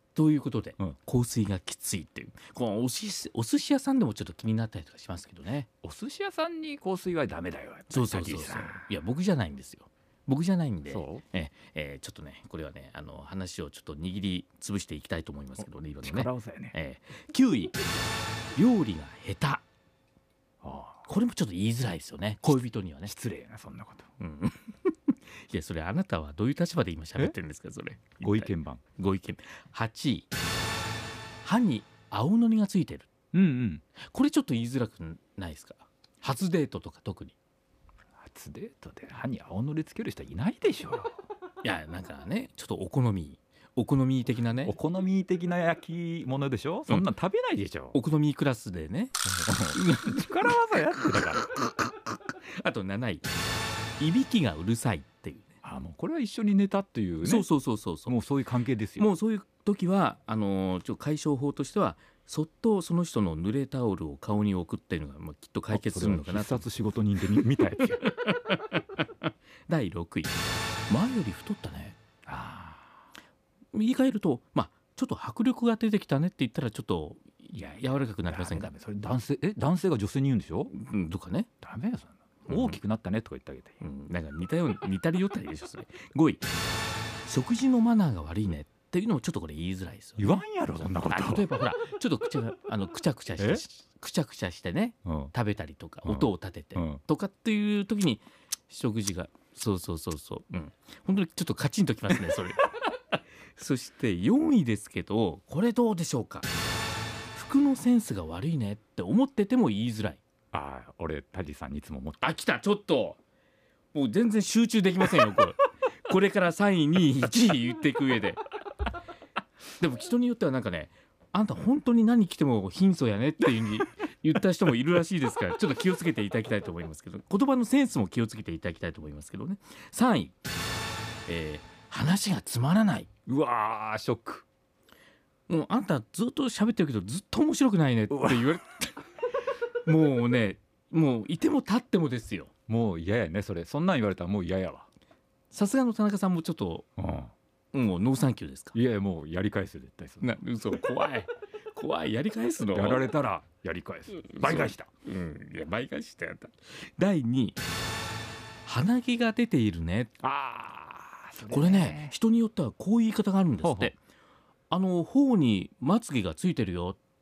ということで、うん香水がきついっていうこのおしお寿司屋さんでもちょっと気になったりとかしますけどねお寿司屋さんに香水はダメだよそうそうそうそういや僕じゃないんですよ僕じゃないんでそええーちょっとねこれはねあの話をちょっと握り潰していきたいと思いますけどねいろういろね力、技やねえー、9位料理が下手あこれもちょっと言いづらいですよね恋人にはねあ失礼なそんなことうん いやそれあなたはどういう立場で今喋ってるんですかそれご意見番ご意見8位歯に青のりがついてるうんうんこれちょっと言いづらくないですか初デートとか特に初デートで歯に青のりつける人いないでしょいやなんかねちょっとお好みお好み的なね お好み的な焼き物でしょそんなん食べないでしょ、お好みクラスでね力技やってたから あと7位いびきがうるさいっていうね あもうこれは一緒に寝たっていうねそうそうそうそうそうもうそういう関係ですよもうそういう時はあのーちょっと解消法としてはそっとその人の濡れタオルを顔に置くっていうのが、まあ、きっと解決するのかなそれは必殺仕事人でみ見たやつや第6位前より太ったね あ言い換えるとまあちょっと迫力が出てきたねって言ったらちょっといや柔らかーくなりませんダかメダメそれ男性え男性が女性に言うんでしょうんとかね、ダメやそんうんな大きくなったねとか言ってあげて、うん、なんか似た よう似たり寄ったりでしょそれ5位食事のマナーが悪いねっていうのもちょっとこれ言いづらいですよね、言わんやろそんなことあ例えばほらちょっとくちゃあのくちゃくちゃしてえくちゃくちゃしてねうん食べたりとかうん音を立ててうんとかっていう時に食事がそうそうそうそう、うん、本当にちょっとカチンときますねそれそして4位ですけどこれどうでしょうか服のセンスが悪いねって思ってても言いづらいああ俺タジさんにいつも思ってあきたちょっともう全然集中できませんよこれこれから3位2位1位言っていく上ででも人によってはなんかねあんた本当に何着ても貧相やねっていうふうに言った人もいるらしいですからちょっと気をつけていただきたいと思いますけど言葉のセンスも気をつけていただきたいと思いますけどね3位、えー話がつまらないうわーショックもうあんたずっと喋ってるけどずっと面白くないねって言われてもうねもういても立ってもですよもう嫌やねそれそんなん言われたらもう嫌やわさすがの田中さんもちょっとうもうノーサンキューですかんいやもうやり返す絶対それな嘘怖い怖いやり返すのやられたらやり返すうん倍返したうんいや倍返してやった第2位鼻毛が出ているねあーそこれね人によってはこういう言い方があるんですほうっほうてあの頬にまつ毛がついてるよっ